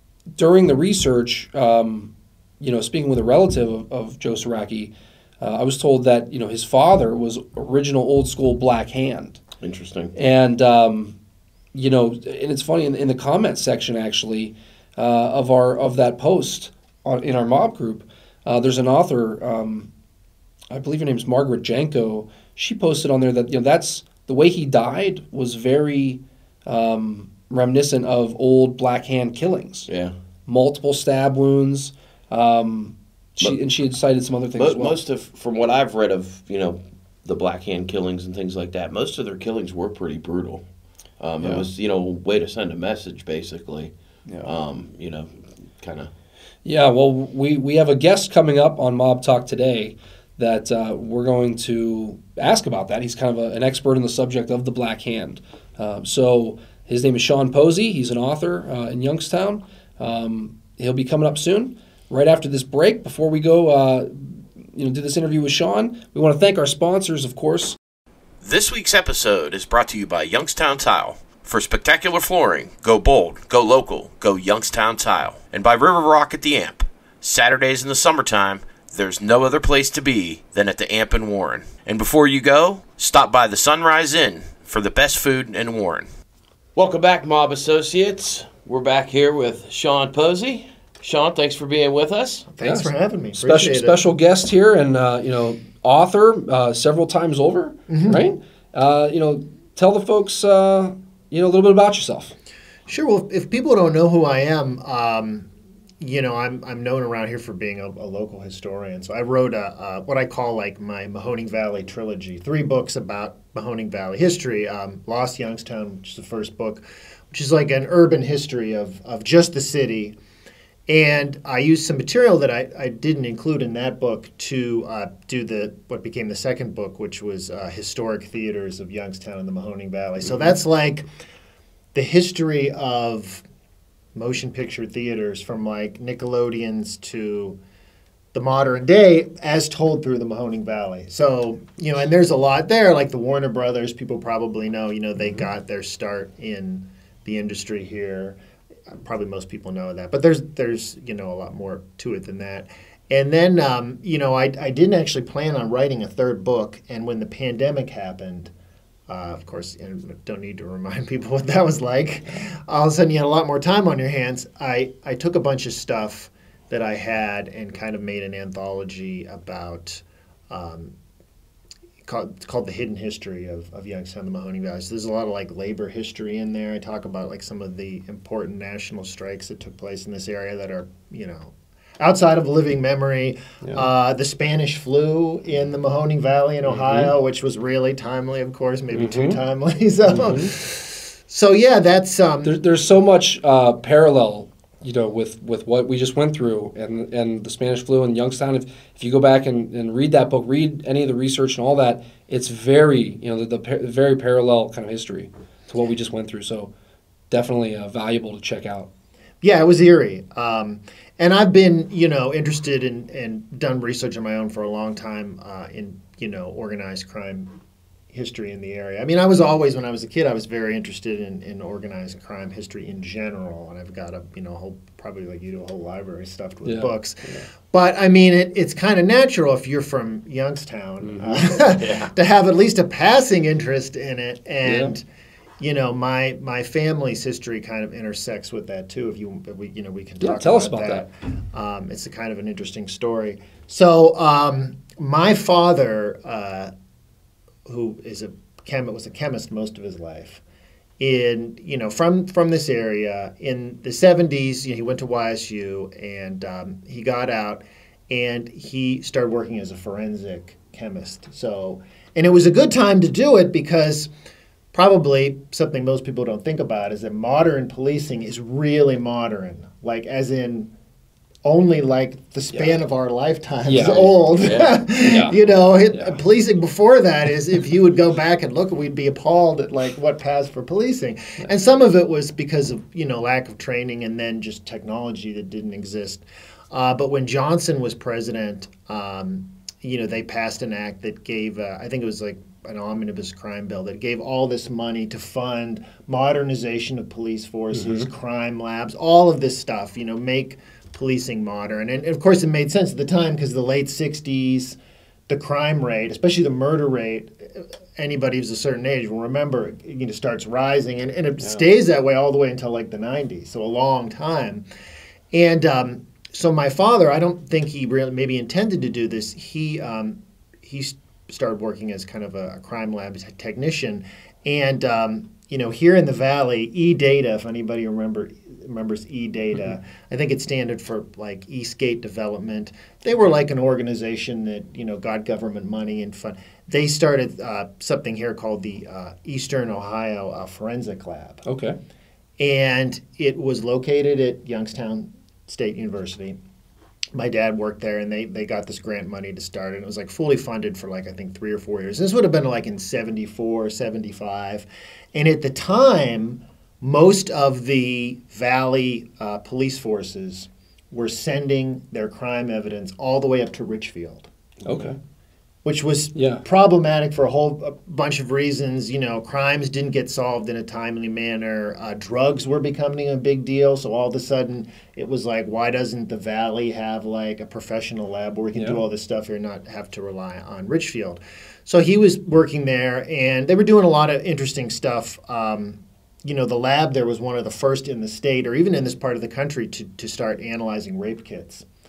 during the research, um, you know, speaking with a relative of, of Joe Saracki, uh, I was told that you know his father was original old school Black Hand, Interesting. and um, you know, and it's funny in, in the comment section actually uh, of our of that post on, in our mob group. Uh, there's an author, um, I believe her name's Margaret Janko. She posted on there that you know that's the way he died was very um, reminiscent of old Black Hand killings, Yeah. multiple stab wounds. Um, she But- and she had cited some other things Mo- as well. Most of, from what I've read of, you know, the Black Hand killings and things like that, most of their killings were pretty brutal. Um, It was, you know, way to send a message, basically. Yeah. Um, you know, kind of. Yeah, well, we, we have a guest coming up on Mob Talk today that uh, we're going to ask about that. He's kind of a, an expert in the subject of the Black Hand. Um, so his name is Sean Posey. He's an author uh, in Youngstown. Um, he'll be coming up soon. Right after this break, before we go, uh, you know, do this interview with Sean, we want to thank our sponsors, of course. This week's episode is brought to you by Youngstown Tile. For spectacular flooring, go bold, go local, go Youngstown Tile. And by River Rock at the Amp. Saturdays in the summertime, there's no other place to be than at the Amp in Warren. And before you go, stop by the Sunrise Inn for the best food in Warren. Welcome back, Mob Associates. We're back here with Sean Posey. Sean, thanks for being with us. Thanks Yes. for having me. Special it. special guest here, and uh, you know, author uh, several times over, Mm-hmm. right? Uh, you know, tell the folks, uh, you know, a little bit about yourself. Sure. Well, if people don't know who I am, um, you know, I'm I'm known around here for being a, a local historian. So I wrote a, uh what I call like my Mahoning Valley trilogy, three books about Mahoning Valley history. Um, Lost Youngstown, which is the first book, which is like an urban history of of just the city. And I used some material that I, I didn't include in that book to uh, do the what became the second book, which was uh, historic theaters of Youngstown and the Mahoning Valley. So that's like the history of motion picture theaters from like Nickelodeons to the modern day as told through the Mahoning Valley. So, you know, and there's a lot there, like the Warner Brothers, people probably know, you know, they got their start in the industry here. Probably most people know that, but there's there's you know a lot more to it than that. And then um, you know I, I didn't actually plan on writing a third book, and when the pandemic happened, uh, of course, and don't need to remind people what that was like. All of a sudden, you had a lot more time on your hands. I, I took a bunch of stuff that I had and kind of made an anthology about. Um, called, it's called the hidden history of, of Youngstown, the Mahoning Valley. So there's a lot of like labor history in there. I talk about like some of the important national strikes that took place in this area that are you know outside of living memory. Uh, the Spanish flu in the Mahoning Valley in Ohio, which was really timely, of course, maybe too timely. So, so yeah, that's um, There, there's so much uh, parallel, you know, with, with what we just went through and and the Spanish flu in Youngstown. If if you go back and, and read that book, read any of the research and all that, it's very you know the, the par- very parallel kind of history to what we just went through. So definitely uh, valuable to check out. Yeah, it was eerie. Um, and I've been, you know, interested in and done research on my own for a long time uh, in, you know, organized crime history in the area. I mean, I was always, when I was a kid, I was very interested in, in organized crime history in general. And I've got a, you know, whole, probably like you do, a whole library stuffed with Yeah. books. But I mean, it, it's kind of natural if you're from Youngstown uh, to have at least a passing interest in it. And, you know, my my family's history kind of intersects with that too. If you, if we, you know, we can Yeah, talk tell us about about that. Um, it's a kind of an interesting story. So, um, my father, uh, who is a chem was a chemist most of his life, in you know from from this area in the 70s you know, he went to YSU and um, he got out and he started working as a forensic chemist so and it was a good time to do it because probably something most people don't think about is that modern policing is really modern, like as in only like the span of our lifetimes Yeah. old. Yeah. Yeah. you know, it, Yeah. policing before that is if you would go back and look, we'd be appalled at like what passed for policing. And some of it was because of you know lack of training and then just technology that didn't exist. Uh, but when Johnson was president, um, you know, they passed an act that gave, uh, I think it was like an omnibus crime bill that gave all this money to fund modernization of police forces, crime labs, all of this stuff, you know, make policing modern. And, of course, it made sense at the time because the late 60s, the crime rate, especially the murder rate, anybody who's a certain age will remember, you know, starts rising. And, and it stays that way all the way until like the 90s, so a long time. And um, so my father, I don't think he really maybe intended to do this. He um, he started working as kind of a, a crime lab technician, and um, you know here in the valley, E Data. If anybody remember remembers E Data, I think it standard for like Eastgate Development. They were like an organization that you know got government money and fund. They started uh, something here called the uh, Eastern Ohio uh, Forensic Lab Okay. and it was located at Youngstown State University. My dad worked there, and they, they got this grant money to start. And it was like fully funded for like I think three or four years. This would have been like in 74, 75. and at the time, most of the Valley uh, police forces were sending their crime evidence all the way up to Richfield Okay. Which was Yeah. problematic for a whole a bunch of reasons. You know, crimes didn't get solved in a timely manner. Uh, drugs were becoming a big deal. So all of a sudden, it was like, why doesn't the Valley have like a professional lab where we can do all this stuff here and not have to rely on Richfield? So he was working there, and they were doing a lot of interesting stuff. Um, you know, the lab there was one of the first in the state, or even in this part of the country, to, to start analyzing rape kits.